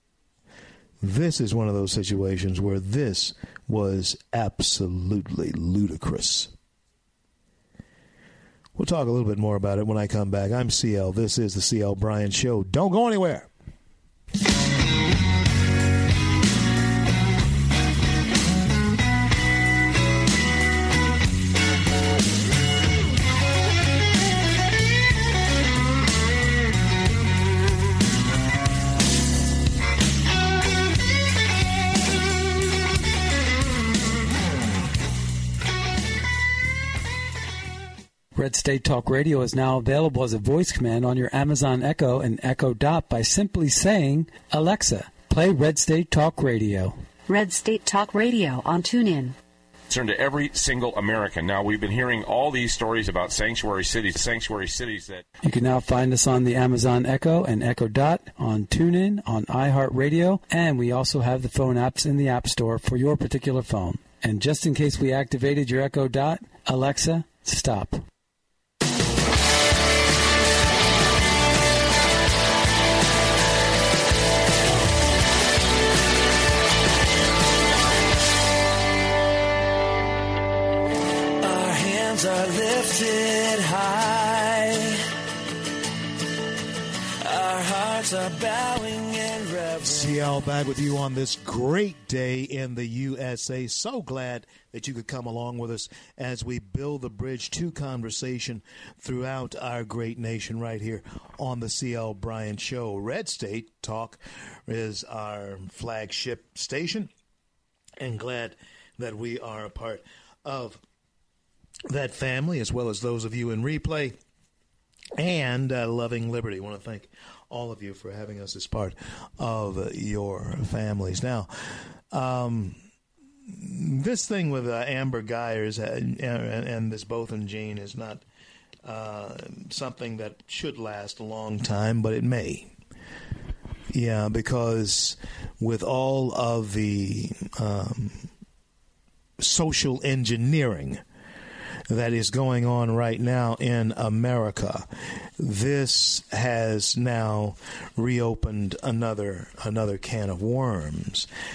This is one of those situations where this was absolutely ludicrous. We'll talk a little bit more about it when I come back. I'm CL. This is the CL Bryant Show. Don't go anywhere. Red State Talk Radio is now available as a voice command on your Amazon Echo and Echo Dot by simply saying, Alexa, play Red State Talk Radio. Red State Talk Radio on TuneIn concern to every single American. Now, we've been hearing all these stories about sanctuary cities, sanctuary cities that. You can now find us on the Amazon Echo and Echo Dot, on TuneIn, on iHeartRadio, and we also have the phone apps in the App Store for your particular phone. And just in case we activated your Echo Dot, Alexa, stop. Are lifted high. Our hearts are bowing in reverence. CL back with you on this great day in the USA. So glad that you could come along with us as we build the bridge to conversation throughout our great nation right here on the CL Bryant Show. Red State Talk is our flagship station, and glad that we are a part of that family, as well as those of you in replay and uh, Loving Liberty. I want to thank all of you for having us as part of your families. Now, um, this thing with uh, Amber Guyger and, and, this Botham Jean is not uh, something that should last a long time, but it may. Yeah, because with all of the um, social engineering that is going on right now in America. This has now reopened another another can of worms.